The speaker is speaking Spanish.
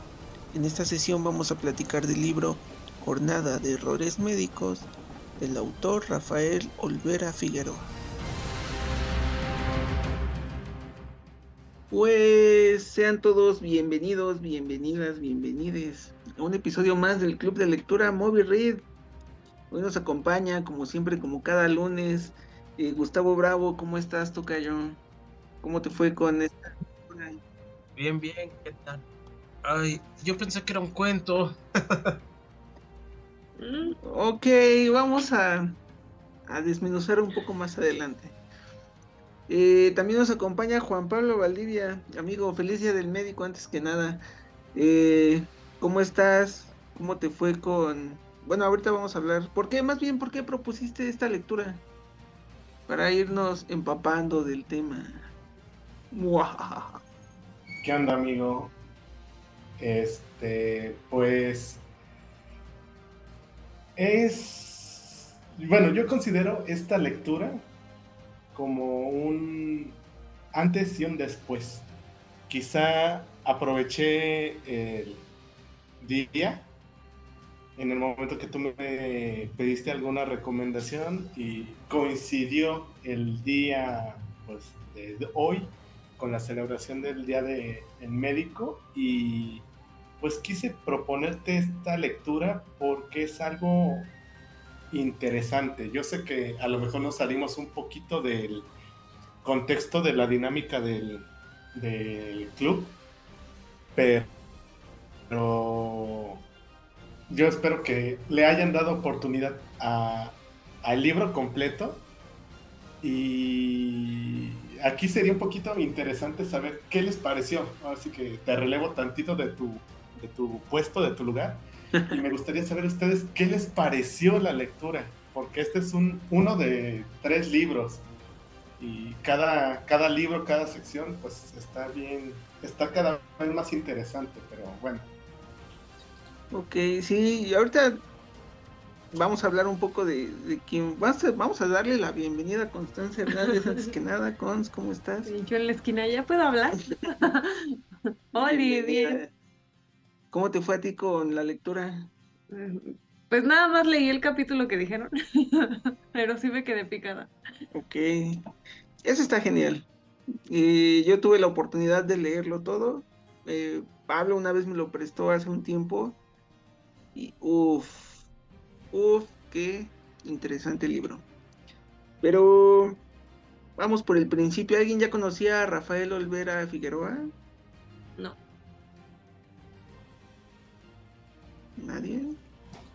En esta sesión vamos a platicar del libro Jornada de Errores Médicos del autor Rafael Olvera Figueroa. Pues sean todos bienvenidos, bienvenidas, bienvenides a un episodio más del Club de Lectura Moby Red. Hoy nos acompaña, como siempre, como cada lunes, eh, Gustavo Bravo, ¿cómo estás, Tocayo? ¿Cómo te fue con esta? Bien, bien, ¿qué tal? Ay, yo pensé que era un cuento. ok, vamos a, a, desmenuzar un poco más adelante. Eh, también nos acompaña Juan Pablo Valdivia, amigo, feliz día del médico antes que nada. Eh, ¿Cómo estás? ¿Cómo te fue con... Bueno, ahorita vamos a hablar. ¿Por qué? Más bien, ¿por qué propusiste esta lectura? Para irnos empapando del tema. ¿Qué onda, amigo? Este, pues es, bueno, yo considero esta lectura como un antes y un después. Quizá aproveché el día en el momento que tú me pediste alguna recomendación y coincidió el día pues, de hoy con la celebración del Día del Médico y pues quise proponerte esta lectura porque es algo interesante. Yo sé que a lo mejor nos salimos un poquito del contexto de la dinámica del, del club, pero yo espero que le hayan dado oportunidad al libro completo. Y aquí sería un poquito interesante saber qué les pareció. Así que te relevo tantito de tu, de tu puesto, de tu lugar. Y me gustaría saber ustedes qué les pareció la lectura. Porque este es un, uno de tres libros. Y cada, cada libro, cada sección, pues está bien, está cada vez más interesante. Pero bueno, Ok, sí, y ahorita vamos a hablar un poco de, de quién. Vamos a, darle la bienvenida a Constanza Hernández antes que nada. Cons, ¿cómo estás? Yo en la esquina ya puedo hablar. Hola, bien. ¿Cómo te fue a ti con la lectura? Pues nada más leí el capítulo que dijeron, pero sí me quedé picada. Ok, eso está genial. y yo tuve la oportunidad de leerlo todo. Eh, Pablo una vez me lo prestó hace un tiempo y uff, uff, qué interesante libro. Pero vamos por el principio. ¿Alguien ya conocía a Rafael Olvera Figueroa? No. ¿Nadie?